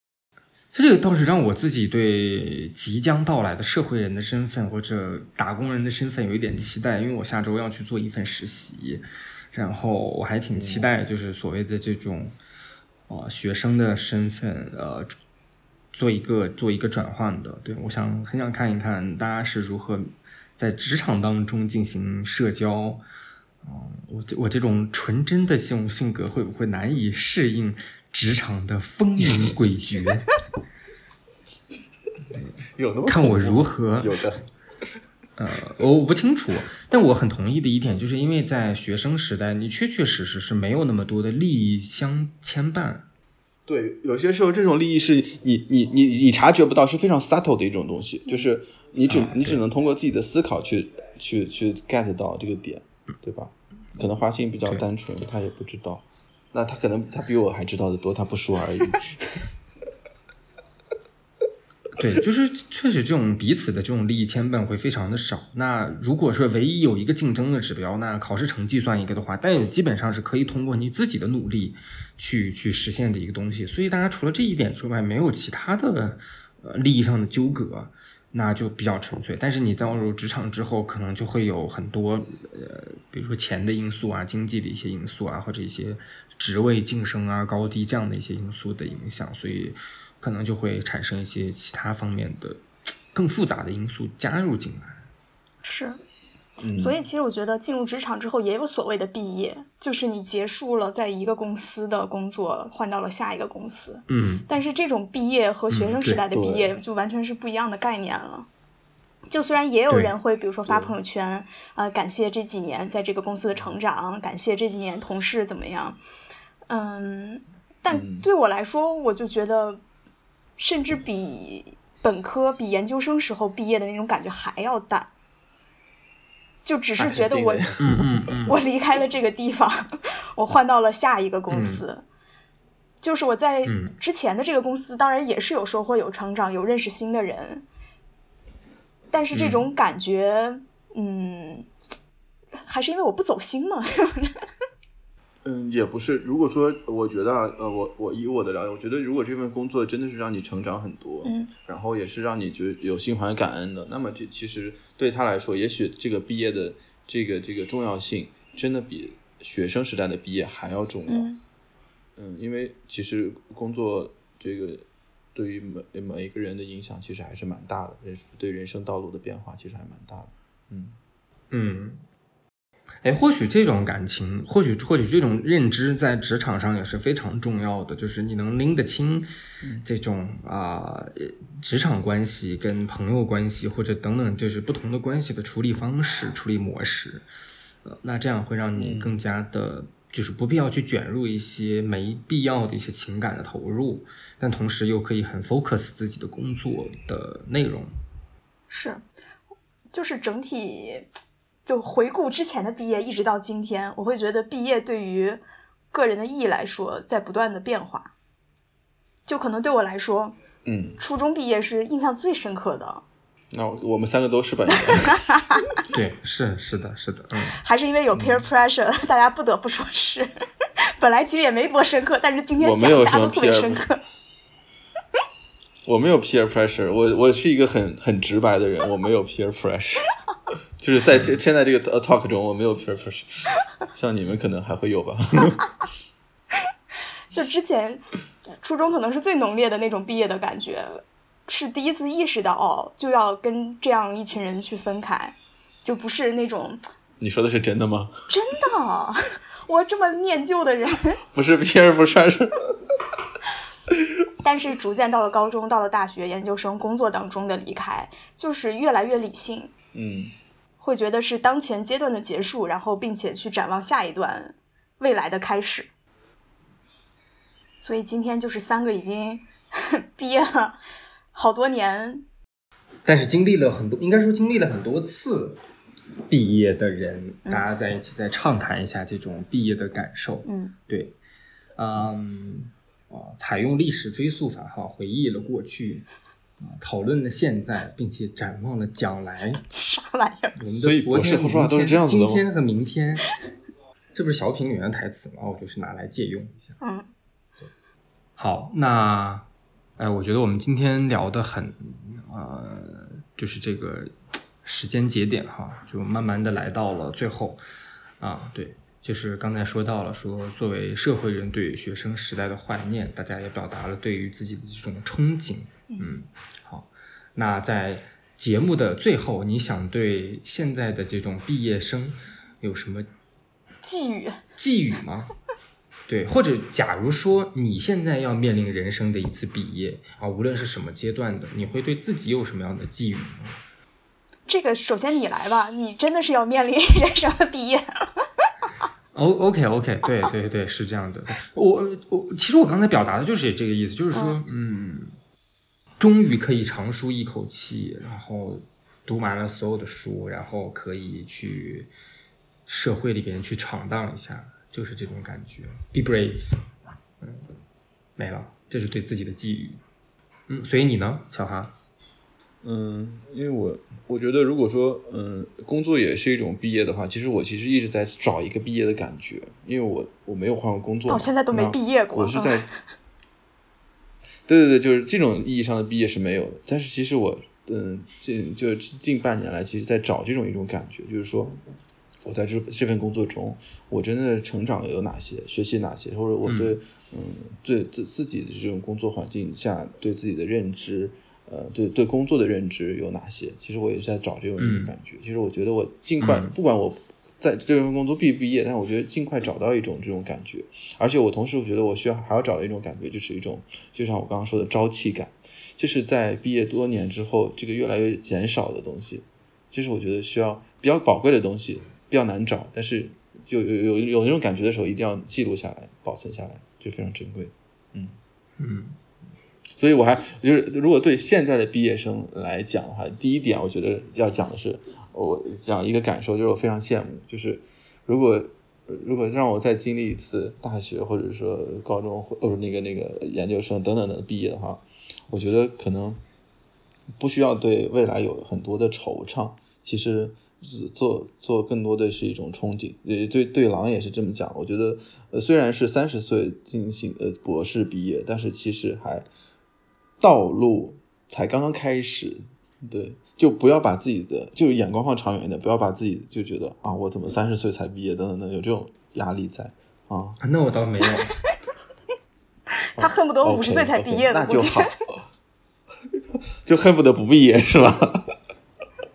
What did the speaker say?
这个倒是让我自己对即将到来的社会人的身份或者打工人的身份有一点期待，因为我下周要去做一份实习，然后我还挺期待，就是所谓的这种，呃，学生的身份，呃，做一个做一个转换的。对我想很想看一看大家是如何在职场当中进行社交，嗯，我我这种纯真的这种性格会不会难以适应？职场的风云诡谲，有那么看我如何有的，呃，我不清楚，但我很同意的一点，就是因为在学生时代，你确确实实是没有那么多的利益相牵绊。对，有些时候这种利益是你你你你察觉不到，是非常 subtle 的一种东西，就是你只你只能通过自己的思考去去去 get 到这个点，对吧？可能花心比较单纯，他也不知道。那他可能他比我还知道的多，他不说而已。对，就是确实这种彼此的这种利益牵绊会非常的少。那如果说唯一有一个竞争的指标，那考试成绩算一个的话，但也基本上是可以通过你自己的努力去去实现的一个东西。所以大家除了这一点之外，没有其他的呃利益上的纠葛。那就比较纯粹，但是你到入职场之后，可能就会有很多呃，比如说钱的因素啊、经济的一些因素啊，或者一些职位晋升啊、高低这样的一些因素的影响，所以可能就会产生一些其他方面的更复杂的因素加入进来。是。所以，其实我觉得进入职场之后也有所谓的毕业，就是你结束了在一个公司的工作，换到了下一个公司。嗯。但是这种毕业和学生时代的毕业就完全是不一样的概念了。就虽然也有人会，比如说发朋友圈，呃，感谢这几年在这个公司的成长，感谢这几年同事怎么样。嗯。但对我来说，我就觉得，甚至比本科、比研究生时候毕业的那种感觉还要淡。就只是觉得我，我离开了这个地方，我换到了下一个公司。就是我在之前的这个公司，当然也是有收获、有成长、有认识新的人，但是这种感觉，嗯，还是因为我不走心嘛。嗯，也不是。如果说，我觉得，呃，我我以我的了解，我觉得如果这份工作真的是让你成长很多，嗯，然后也是让你觉得有心怀感恩的，那么这其实对他来说，也许这个毕业的这个这个重要性，真的比学生时代的毕业还要重要。嗯，因为其实工作这个对于每每一个人的影响，其实还是蛮大的，人对人生道路的变化其实还蛮大的。嗯嗯。哎，或许这种感情，或许或许这种认知，在职场上也是非常重要的。就是你能拎得清这种啊，职场关系跟朋友关系，或者等等，就是不同的关系的处理方式、处理模式。呃，那这样会让你更加的，就是不必要去卷入一些没必要的一些情感的投入，但同时又可以很 focus 自己的工作的内容。是，就是整体。就回顾之前的毕业，一直到今天，我会觉得毕业对于个人的意义来说，在不断的变化。就可能对我来说，嗯，初中毕业是印象最深刻的。那我们三个都是吧？对，是是的，是的，嗯。还是因为有 peer pressure，大家不得不说是。本来其实也没多深刻，但是今天讲大家都特别深刻。我没有 peer pressure，我我是一个很很直白的人，我没有 peer pressure。就是在这现在这个 talk 中，我没有 peer pressure，像你们可能还会有吧。就之前初中可能是最浓烈的那种毕业的感觉，是第一次意识到哦，就要跟这样一群人去分开，就不是那种。你说的是真的吗？真的，我这么念旧的人。不是 peer pressure。但是逐渐到了高中，到了大学、研究生、工作当中的离开，就是越来越理性。嗯。会觉得是当前阶段的结束，然后并且去展望下一段未来的开始。所以今天就是三个已经 毕业了好多年，但是经历了很多，应该说经历了很多次毕业的人，大家在一起再畅谈一下这种毕业的感受。嗯，对，嗯，哦，采用历史追溯法哈，回忆了过去。啊，讨论了现在，并且展望了将来。啥玩意儿？我们的所以昨天、博士后说话都是明天这样子今天和明天，这不是小品里面的台词吗？我就是拿来借用一下。嗯，好，那，哎，我觉得我们今天聊的很，呃，就是这个时间节点哈，就慢慢的来到了最后，啊，对，就是刚才说到了说，作为社会人对学生时代的怀念，大家也表达了对于自己的这种憧憬，嗯，好，那在节目的最后，你想对现在的这种毕业生有什么寄语。寄语吗？对，或者假如说你现在要面临人生的一次毕业啊，无论是什么阶段的，你会对自己有什么样的寄语呢？这个首先你来吧，你真的是要面临 人生的毕业。O OK OK，对对对，是这样的。我我其实我刚才表达的就是这个意思，就是说，嗯，终于可以长舒一口气，然后读完了所有的书，然后可以去社会里边去闯荡一下，就是这种感觉。Be brave，嗯，没了，这是对自己的寄语。嗯，所以你呢，小哈？嗯，因为我我觉得，如果说嗯，工作也是一种毕业的话，其实我其实一直在找一个毕业的感觉，因为我我没有换过工作嘛，到现在都没毕业过我是在，对对对，就是这种意义上的毕业是没有的。但是其实我嗯，近就近半年来，其实在找这种一种感觉，就是说我在这这份工作中，我真的成长有哪些，学习哪些，或者我对嗯对自自己的这种工作环境下对自己的认知。呃，对对工作的认知有哪些？其实我也是在找这种感觉。其实我觉得我尽快，嗯不管我在这份工作毕不毕业，但我觉得尽快找到一种这种感觉。而且我同时我觉得我需要还要找到一种感觉，就是一种就像我刚刚说的朝气感，就是在毕业多年之后，这个越来越减少的东西，就是我觉得需要比较宝贵的东西，比较难找，但是就有有有那种感觉的时候，一定要记录下来，保存下来，就非常珍贵。嗯嗯所以我还就是，如果对现在的毕业生来讲的话，第一点我觉得要讲的是，我讲一个感受，就是我非常羡慕，就是如果如果让我再经历一次大学或者说高中或者那个那个研究生等等的毕业的话，我觉得可能不需要对未来有很多的惆怅，其实做做更多的是一种憧憬。也对对狼也是这么讲，我觉得虽然是三十岁进行呃博士毕业，但是其实还道路才刚刚开始，对，就不要把自己的就是眼光放长远一点，不要把自己就觉得啊我怎么三十岁才毕业等等等，有这种压力在啊。那我倒没有。他恨不得五十岁才毕业的，估计。那就好，就恨不得不毕业是吧？